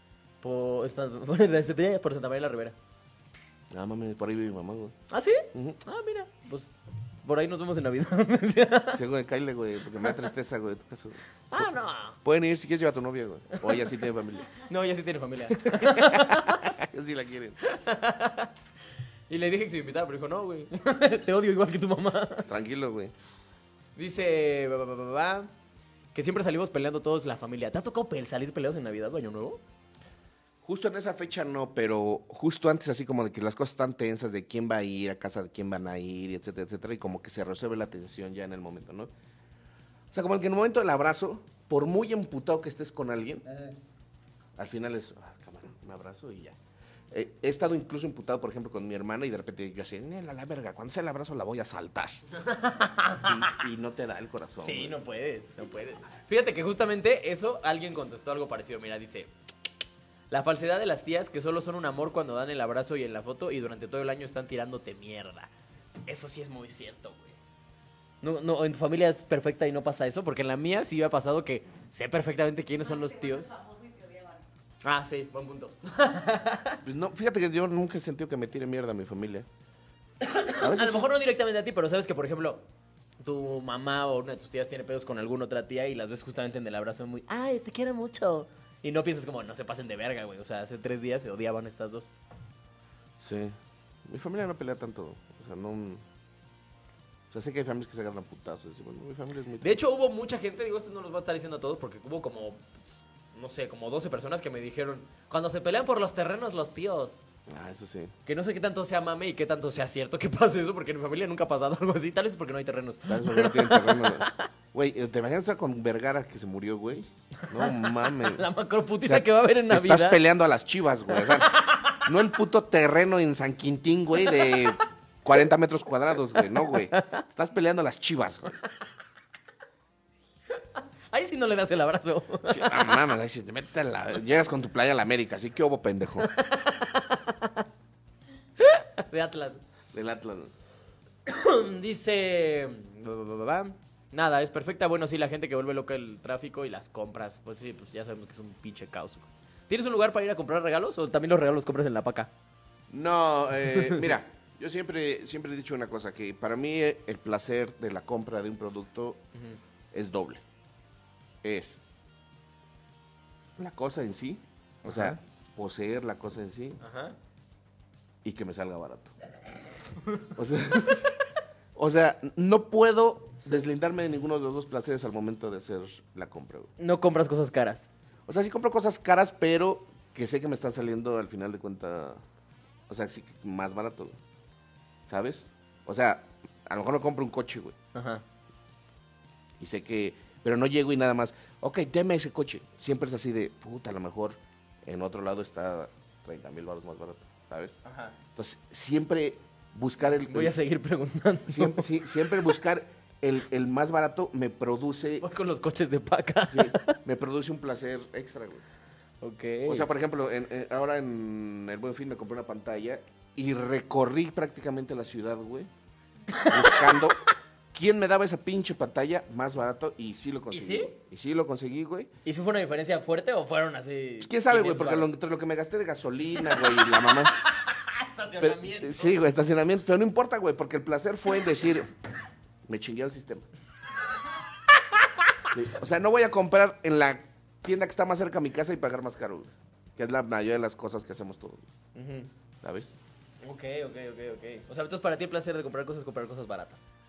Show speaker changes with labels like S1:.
S1: Por, esta- por Santa María la Rivera.
S2: Ah, mames, por ahí vive mi mamá, güey.
S1: ¿Ah, sí?
S2: Ujú.
S1: Ah, mira. Pues por ahí nos vemos en Navidad.
S2: Sí, güey, cállate, güey, porque me da tristeza, güey. tu caso, güey.
S1: ah, no.
S2: Pueden ir si quieres llevar a tu novia, güey. O ella sí tiene familia.
S1: No, ya sí tiene familia.
S2: si la quieren.
S1: Y le dije que se me invitara, pero dijo, no, güey. Te odio igual que tu mamá.
S2: Tranquilo, güey.
S1: Dice, ba, ba, ba, ba, ba, que siempre salimos peleando todos la familia. ¿Te ha tocado pe- salir peleados en Navidad o Año Nuevo?
S2: Justo en esa fecha no, pero justo antes así como de que las cosas están tensas de quién va a ir, a casa de quién van a ir, etcétera, etcétera, y como que se resuelve la tensión ya en el momento, ¿no? O sea, como que en el momento del abrazo, por muy emputado que estés con alguien,
S1: Eh.
S2: al final es, ah, cabrón, un abrazo y ya. Eh, he estado incluso emputado, por ejemplo, con mi hermana y de repente yo así, "Nel, a la verga, cuando sea el abrazo la voy a saltar. y, y no te da el corazón.
S1: Sí,
S2: güey.
S1: no puedes, no puedes. Fíjate que justamente eso alguien contestó algo parecido. Mira, dice, la falsedad de las tías que solo son un amor cuando dan el abrazo y en la foto y durante todo el año están tirándote mierda. Eso sí es muy cierto, güey. No, no, en tu familia es perfecta y no pasa eso, porque en la mía sí ha pasado que sé perfectamente quiénes son los tíos. Ah, sí, buen punto.
S2: Pues no, fíjate que yo nunca he sentido que me tire mierda a mi familia. A,
S1: A
S2: veces
S1: lo mejor no directamente a ti, pero sabes que, por ejemplo, tu mamá o una de tus tías tiene pedos con alguna otra tía y las ves justamente en el abrazo muy, ay, te quiero mucho. Y no piensas como, no se pasen de verga, güey. O sea, hace tres días se odiaban estas dos.
S2: Sí. Mi familia no pelea tanto. O sea, no. O sea, sé que hay familias que se agarran a putazos. y bueno, mi familia es muy.
S1: De hecho, hubo mucha gente, digo, esto no los voy a estar diciendo a todos, porque hubo como, no sé, como 12 personas que me dijeron, cuando se pelean por los terrenos los tíos.
S2: Ah, eso sí.
S1: Que no sé qué tanto sea mame y qué tanto sea cierto que pase eso, porque en mi familia nunca ha pasado algo así. Tal vez es porque no hay terrenos.
S2: Tal vez porque no tienen terreno. Güey, eh, ¿te imaginas estar con Vergara que se murió, güey? No mames.
S1: La
S2: O
S1: macroputiza
S2: sea,
S1: que va a haber en
S2: te
S1: Navidad.
S2: Estás peleando a las chivas, güey. o sea, no el puto terreno en San Quintín, güey, de 40 metros cuadrados, güey. No, güey. Estás peleando a las chivas, güey.
S1: Ahí sí no le das el abrazo.
S2: Sí, no mames, ahí sí, te metes a la- llegas con tu playa a la América, así que hubo pendejo.
S1: De Atlas.
S2: Del Atlas.
S1: Dice. Nada, es perfecta. Bueno, sí, la gente que vuelve loca el tráfico y las compras. Pues sí, pues ya sabemos que es un pinche caos. ¿Tienes un lugar para ir a comprar regalos o también los regalos los compras en la paca?
S2: No, eh, mira, yo siempre, siempre he dicho una cosa, que para mí eh, el placer de la compra de un producto es doble. Es la cosa en sí, o sea, poseer la cosa en sí
S1: Ajá.
S2: y que me salga barato. O sea, o sea, no puedo deslindarme de ninguno de los dos placeres al momento de hacer la compra. güey.
S1: No compras cosas caras.
S2: O sea, sí compro cosas caras, pero que sé que me están saliendo al final de cuenta. O sea, sí que más barato, güey. ¿Sabes? O sea, a lo mejor no compro un coche, güey.
S1: Ajá.
S2: Y sé que. Pero no llego y nada más. Ok, deme ese coche. Siempre es así de. Puta, a lo mejor en otro lado está 30 mil baros más barato. ¿Sabes?
S1: Ajá.
S2: Entonces, siempre buscar el.
S1: Voy a
S2: el-
S1: seguir preguntando.
S2: Siempre, sí, siempre buscar el, el más barato me produce.
S1: Voy con los coches de paca.
S2: sí, me produce un placer extra, güey.
S1: Ok.
S2: O sea, por ejemplo, en- en- ahora en el Buen Fin me compré una pantalla y recorrí prácticamente la ciudad, güey, buscando quién me daba esa pinche pantalla más barato y sí lo conseguí.
S1: sí?
S2: güey. Y sí lo conseguí, güey. Pues,
S1: ¿Y si fue una diferencia fuerte o fueron así?
S2: ¿Quién sabe, güey?
S1: 500
S2: Porque lo,
S1: varos?
S2: entre lo que me gasté de gasolina, güey, y la mamá. pero-
S1: Estacionamiento.
S2: sí, güey, estacionamiento. Pero no importa, güey, porque el placer fue en decir, me chingué al sistema. Sí, o sea, no voy a comprar en la tienda que está más cerca a mi casa y pagar más caro, güey, que es la mayoría de las cosas que hacemos todos,
S1: Ujú.
S2: güey, ¿sabes?
S1: Ok, ok, ok, ok. O sea, entonces para ti el placer de comprar cosas es comprar cosas baratas.